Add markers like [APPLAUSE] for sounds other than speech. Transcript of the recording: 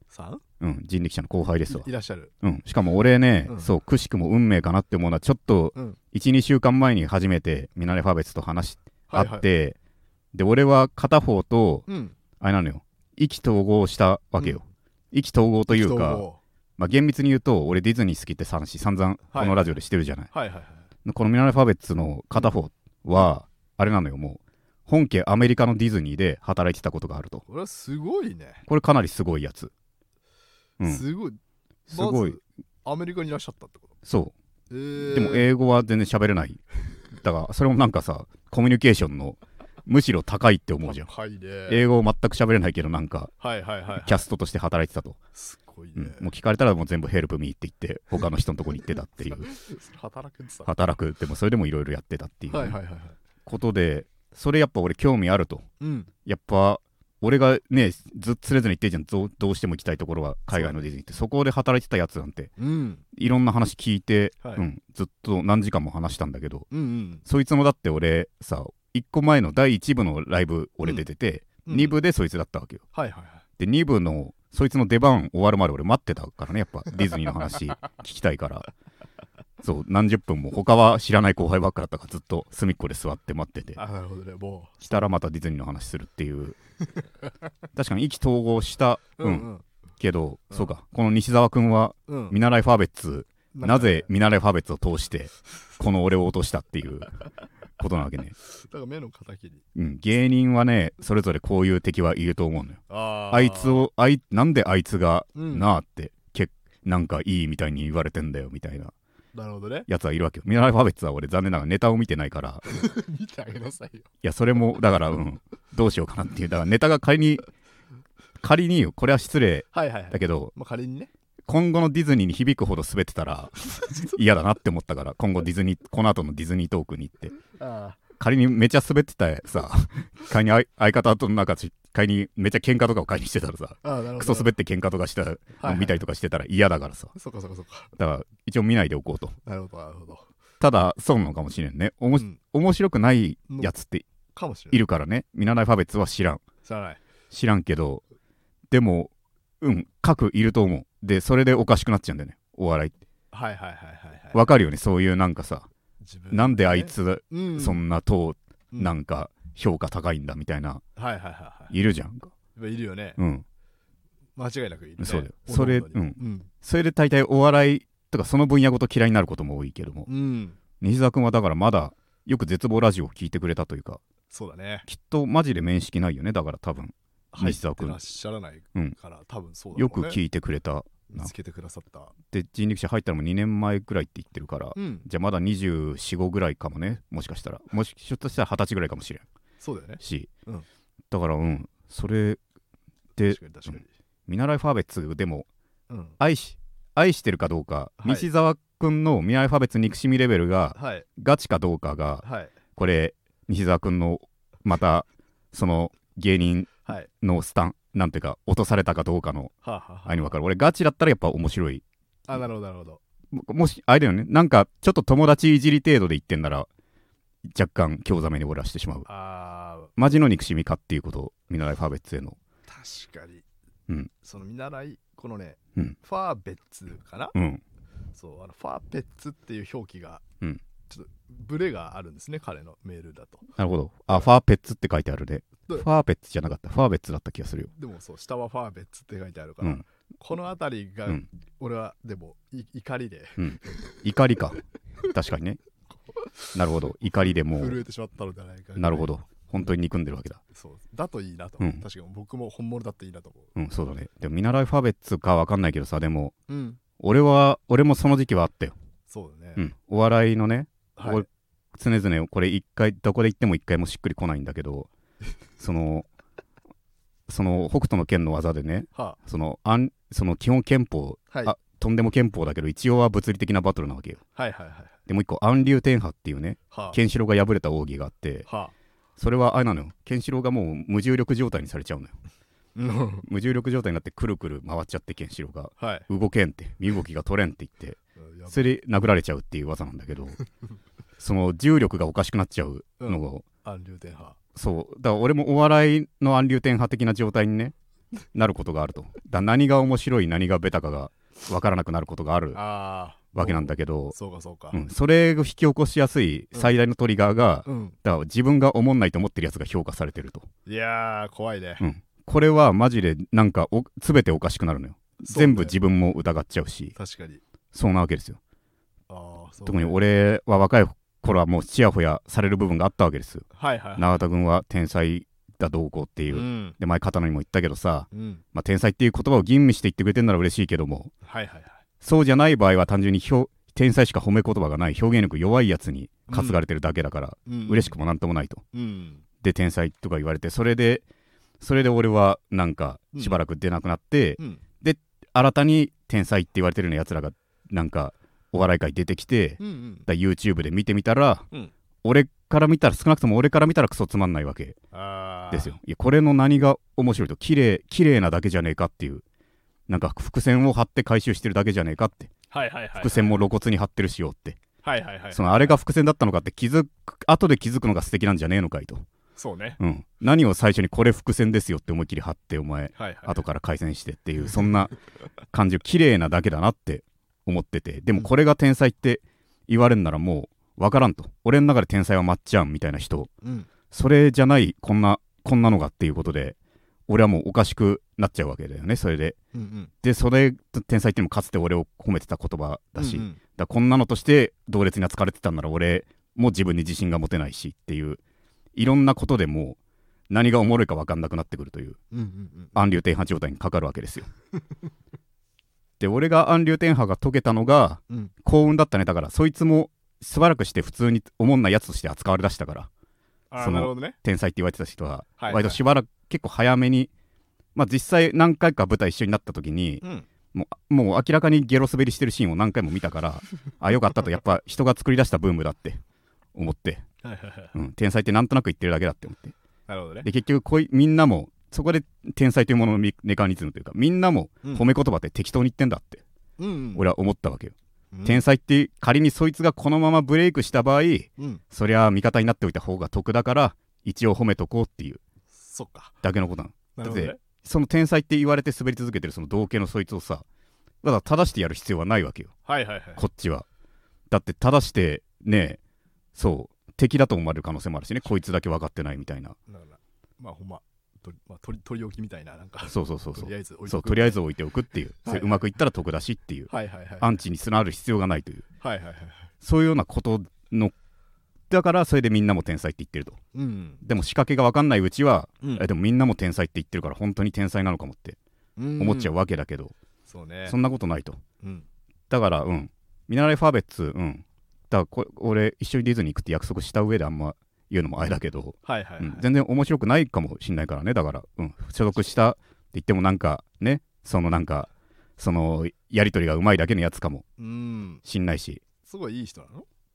さん、うん、人力車の後輩ですわい、らっしゃるうん、しかも俺ね、うんそうくしくも運命かなって思うのはちょっとうん12、週間前に初めてミナレファベツと話しは合いはいって、で俺は片方とうんあれなのよ意気投合したわけよ、意気投合というか、人をまあ、厳密に言うと俺ディズニー好きって話散々このラジオでしてるじゃない、はいはいはいこのミナレファベツの片方は、あれなのよもう本家アメリカのディズニーで働いてたことがあるとこれはすごいね、これかなりすごいやつ、うん、すすごいますごいずアメリカにいらっしゃったってことそうえー、でも英語は全然喋れない。だからそれもなんかさ、コミュニケーションのむしろ高いって思うじゃん。高いね英語を全く喋れないけどなんかはいはいはいはいキャストとして働いてたと。すごいねうん、もう聞かれたらもう全部ヘルプミーって言って他の人のとこに行ってたっていう。 [LAUGHS] 働くんさは働くでもそれでもいろいろやってたっていいはいはういはいことで、それやっぱ俺興味あると。うんやっぱ俺がね、ずっつれずに言ってるじゃんどう、どうしても行きたいところは海外のディズニーって、そこで働いてたやつなんて、うんいろんな話聞いて、はいうん、ずっと何時間も話したんだけど、うんうんそいつもだって俺さ1個前の第1部のライブ俺出てて、うん2部でそいつだったわけよはいはいはいで2部のそいつの出番終わるまで俺待ってたからねやっぱディズニーの [LAUGHS] 話聞きたいからそう何十分も他は知らない後輩ばっかだったからずっと隅っこで座って待っててあなるほどねも来たらまたディズニーの話するっていう [LAUGHS] 確かに意気投合した、ううんうんけど、うんそうかこの西澤君はうん見習いファーベッツななんかねぜ見習いファーベッツを通してこの俺を落としたっていうことなわけねだから目の敵にうん、芸人はねそれぞれこういう敵はいると思うのよああいつをあいなんであいつがななあってけなんかいいみたいに言われてんだよみたいななるほどね [LAUGHS] やつはいるわけよミナラファベッツは俺残念ながらネタを見てないからい見てあげなさいよやそれもだからうんどうしようかなっていうだからネタが仮に仮によこれは失礼はいはいはいだけどまあ仮にね今後のディズニーに響くほど滑ってた [LAUGHS] ら嫌だなって思ったから今後ディズニーこの後のディズニートークに行ってあ仮にめちゃ滑ってた [LAUGHS] さ仮にあい相方となんかし仮にめちゃ喧嘩とかを仮にしてたらさーあーなるほどクソ滑って喧嘩とかしたのはいはい見たりとかしてたら嫌だからさそっかそっかそっかだから一応見ないでおこうとなるほどなるほどただそうなのかもしれんねおもし、うん面白くないやつってかもしれないいるからね見習いファベツは知らん知らない知らんけどでもうん各いると思うでそれでおかしくなっちゃうんだよねお笑いってはいはいはいはいはいわかるよねそういうなんかさ自分なんであいつうんそんなとうんなんか評価高いんだみたいなはいはいはいいるじゃんはいいるよねうん間違いなくいるねそうだよおのおのにそれうんうんそれで大体お笑いとかその分野ごと嫌いになることも多いけどもうん西澤君はだからまだよく絶望ラジオを聞いてくれたというかそうだねきっとマジで面識ないよねだから多分入っ西澤て君らっしゃらないうんから、多分そうだろうねよく聞いてくれた見つけてくださった。で人力車入ったのも2年前ぐらいって言ってるから、うん、じゃあまだ245ぐらいかもねもしかしたらもしひょっとしたら二十歳ぐらいかもしれんそうだよね。し、うんだからうんそれで確かに確かに。見習いファーベッツでもうん。愛し愛してるかどうか、はい西澤君の見習いファーベッツ憎しみレベルがはい、ガチかどうかがはい、これ西澤君のまたその芸人はい。のスタンなんていうか落とされたかどうかのはあ、はあはああれに分かる俺ガチだったらやっぱ面白いあ、なるほど、なるほど。ももしあれだよねなんかちょっと友達いじり程度で言ってんなら若干興ざめに漏らしてしまうあマジの憎しみかっていうこと見習いファーベッツへのー確かに。うんその見習い、このね、うんファーベッツかな、うんそう、あのファーベッツっていう表記が、うんちょっとブレがあるんですね、彼のメールだと。なるほどあファーペッツって書いてあるねどフうァーベッツじゃなかったファーベッツだった気がするよでもそう、下はファーベッツって書いてあるかうら、んこの辺りが、うん俺はでもい怒りで怒りか確かにねなるほど怒りでも震うえてしまったのではないかなるほど本当に憎んでるわけだそうだといいなと、うん確かに僕も本物だっていいなと思うんそうだねでも見習いファーベッツか分かんないけどさでもううん俺は俺もその時期はあったよ、そうだね、うん、お笑いのねはい、俺常々これ一回どこで行っても一回もしっくりこないんだけどそのその北斗の拳の技でねはそのあんその基本拳法あはいあとんでも拳法だけど一応は物理的なバトルなわけよはいはいはいはいでもう一個暗流天波っていうねはあケンシロウが敗れた奥義があってはあ [LAUGHS] それはあれなのよケンシロウがもう無重力状態にされちゃうのようん無重力状態になってくるくる回っちゃってケンシロウがはい動けんって身動きが取れんって言ってうんやばそれで殴られちゃうっていう技なんだけ [LAUGHS] どその重力がおかしくなっちゃうのを、暗流天波そうだから俺もお笑いの暗流天派的な状態にねなることがあるとだから何が面白い何がベタかが分からなくなることがあるああわけなんだけど、そうかそうかうん、それを引き起こしやすい最大のトリガーが、うんだから自分が思んないと思ってるやつが評価されてると、いやー怖いねうん、これはマジでなんかお全ておかしくなるのよそうね全部自分も疑っちゃうし確かにそうなわけですよああそう特に俺は若い頃はもうちやほやされる部分があったわけですよはいはいはい永田君は天才だどうこうっていうう、んで前刀にも言ったけどさ、うんまあ、天才っていう言葉を吟味して言ってくれてるなら嬉しいけどもはいはいはいそうじゃない場合は単純に表天才しか褒め言葉がない表現力弱いやつに担がれてるだけだから、うん嬉しくもなんともないとうんで天才とか言われてそれでそれで俺はなんかしばらく出なくなって、うん新たに天才って言われてるようなやつらがなんかお笑い界出てきて、うんうんだ YouTube で見てみたら、うん俺から見たら少なくとも俺から見たらクソつまんないわけああですよいやこれの何が面白いと綺麗綺麗なだけじゃねえかっていうなんか伏線を張って回収してるだけじゃねえかってはいはいはい伏線も露骨に張ってるしようって、はいはいはいそのあれが伏線だったのかって気づく後で気づくのが素敵なんじゃねえのかいと、そうねうん、何を最初にこれ伏線ですよって思いっきり張ってお前はいはい後から改善してっていうそんな感じ綺麗なだけだなって思っててでもこれが天才って言われるならもう分からんと俺の中で天才はまっちゃんみたいな人うんそれじゃないこんなこんなのがっていうことで俺はもうおかしくなっちゃうわけだよねそれでうんうんでそれ天才っていうのもかつて俺を褒めてた言葉だし、うんうだからんこんなのとして同列に扱われてたんなら俺も自分に自信が持てないしっていういろんなことでもう何がおもろいか分かんなくなってくるといううんうんうん暗流天波状態にかかるわけですよ。で俺が暗流天波が解けたのがうん幸運だったねだからそいつもしばらくして普通におもんないやつとして扱われだしたからあそあのなるほどね天才って言われてた人は、はいはい割としばらく結構早めに、まあ、実際何回か舞台一緒になった時にうんもうもう明らかにゲロ滑りしてるシーンを何回も見たからあよかったとやっぱ人が作り出したブームだって思って、はいはいはいうん、天才ってなんとなく言ってるだけだって思ってなるほどねで結局こういみんなもそこで天才というもののメメカニズムというかみんなもうん褒め言葉って適当に言ってんだってうん俺は思ったわけよ、うん天才って仮にそいつがこのままブレイクした場合うんそりゃあ味方になっておいた方が得だから一応褒めとこうっていうそっかだけのことなのなるほどだねその天才って言われて滑り続けてるその同型のそいつをさただ正してやる必要はないわけよはいはいはいこっちはだって正してねそう敵だと思われる可能性もあるしねこいつだけ分かってないみたいなだからまあほんまとりまあ取り取り置きみたいななんかそうそうそうそうとりあえず置いとくそうとりあえず置いておくっていう、それはいはいうまくいったら得だしっていう、はいはいはいアンチにすなる必要がないというはいはいはいそういうようなことのだからそれでみんなも天才って言ってるとうんでも仕掛けが分かんないうちは、うんえでもみんなも天才って言ってるから本当に天才なのかもって思っちゃうわけだけど、そうねそんなことないとうんだからうん見習いファーベッツうんだからこ俺一緒にディズニー行くって約束した上であんま言うのもあれだけど、はいはいはい、うん全然面白くないかもしんないからねだから、うん、所属したって言ってもなんかねそのなんかそのやり取りがうまいだけのやつかもうんしんないしすごいいい人なの